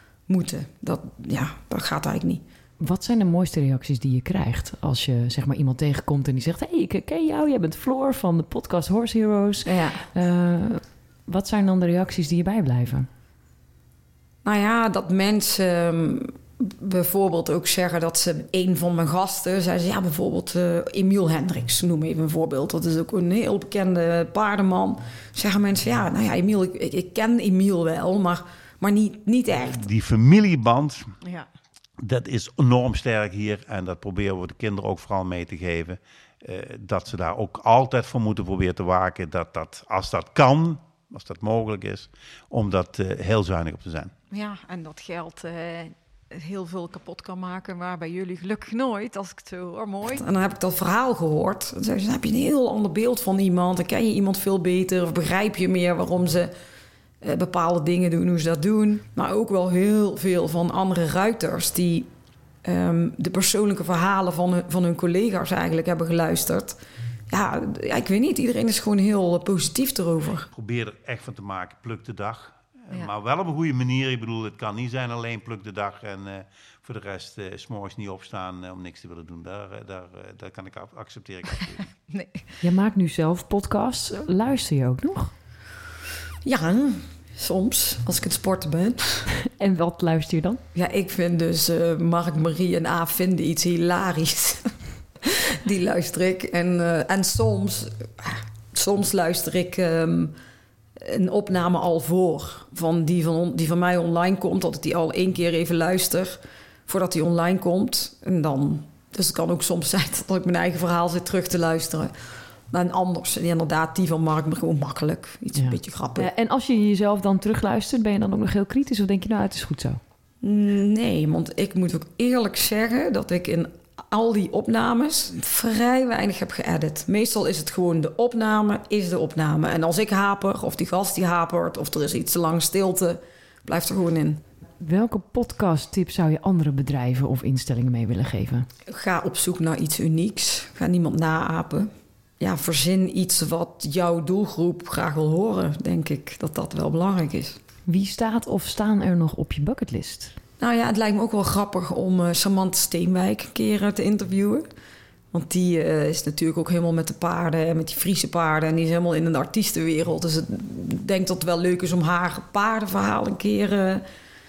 moeten. Dat, ja, dat gaat eigenlijk niet. Wat zijn de mooiste reacties die je krijgt als je zeg maar iemand tegenkomt en die zegt: Hey, ik ken jou, jij bent Floor van de podcast Horse Heroes. Ja. Eh, wat zijn dan de reacties die je bijblijven? Nou ja, dat mensen ehm, bijvoorbeeld ook zeggen dat ze een van mijn gasten, zei ze ja, bijvoorbeeld eh Emiel Hendricks, noem even een voorbeeld. Dat is ook een heel bekende paardenman. Zeggen mensen, ja, nou ja, Emiel, ik, ken Emiel wel, maar, maar niet, niet echt. Die familieband, Ja. dat is enorm sterk hier. En dat proberen we de kinderen ook vooral mee te geven. eh, dat ze daar ook altijd voor moeten proberen te waken. Dat dat, als dat kan, als dat mogelijk is, om dat eh, heel zuinig op te zijn. ja, en dat geld eh, heel veel kapot kan maken, maar bij jullie gelukkig nooit, als ik het zo hoor. Mooi. En dan heb ik dat verhaal gehoord. Dan zeggen ze, dan heb je een heel ander beeld van iemand. Dan ken je iemand veel beter. Of begrijp je meer waarom ze eh, bepaalde dingen doen, hoe ze dat doen. Maar ook wel heel veel van andere ruiters... die ehm, de persoonlijke verhalen van hun, van hun collega's eigenlijk hebben geluisterd. Ja, ja, ik weet niet. Iedereen is gewoon heel eh, positief erover. Probeer er echt van te maken, pluk de dag. Ja. Maar wel op een goede manier. Ik bedoel, het kan niet zijn alleen pluk de dag en eh, voor de rest eh, s s'morgens niet opstaan eh, om niks te willen doen. Daar, eh, daar, eh, daar kan ik, af- accepteer ik absoluut niet. Nee. Je maakt nu zelf podcasts. Luister je ook nog? Ja, soms, als ik het sporten ben. En wat luister je dan? Ja, ik vind dus eh, Mark, Marie en A vinden iets hilarisch. Die luister ik. En, eh, en soms, soms luister ik ehm, een opname al voor. Van die, van on- die van mij online komt. Dat ik die al één keer even luister. Voordat die online komt. En dan... Dus het kan ook soms zijn dat ik mijn eigen verhaal zit terug te luisteren. En anders, en inderdaad, die van Mark, maar gewoon makkelijk. Iets Ja. een beetje grappig. Eh, en als je jezelf dan terugluistert, ben je dan ook nog heel kritisch? Of denk je, nou, het is goed zo? Nee, want ik moet ook eerlijk zeggen dat ik in al die opnames vrij weinig heb geëdit. Meestal is het gewoon de opname, is de opname. En als ik haper, of die gast die hapert, of er is iets te lang stilte, blijft er gewoon in. Welke podcast-tip zou je andere bedrijven of instellingen mee willen geven? Ga op zoek naar iets unieks. Ga niemand naapen. Ja, verzin iets wat jouw doelgroep graag wil horen, denk ik. Dat dat wel belangrijk is. Wie staat of staan er nog op je bucketlist? Nou ja, het lijkt me ook wel grappig om eh Samantha Steenwijk een keer eh, te interviewen. Want die eh, is natuurlijk ook helemaal met de paarden en met die Friese paarden. En die is helemaal in een artiestenwereld. Dus ik denk dat het wel leuk is om haar paardenverhaal een keer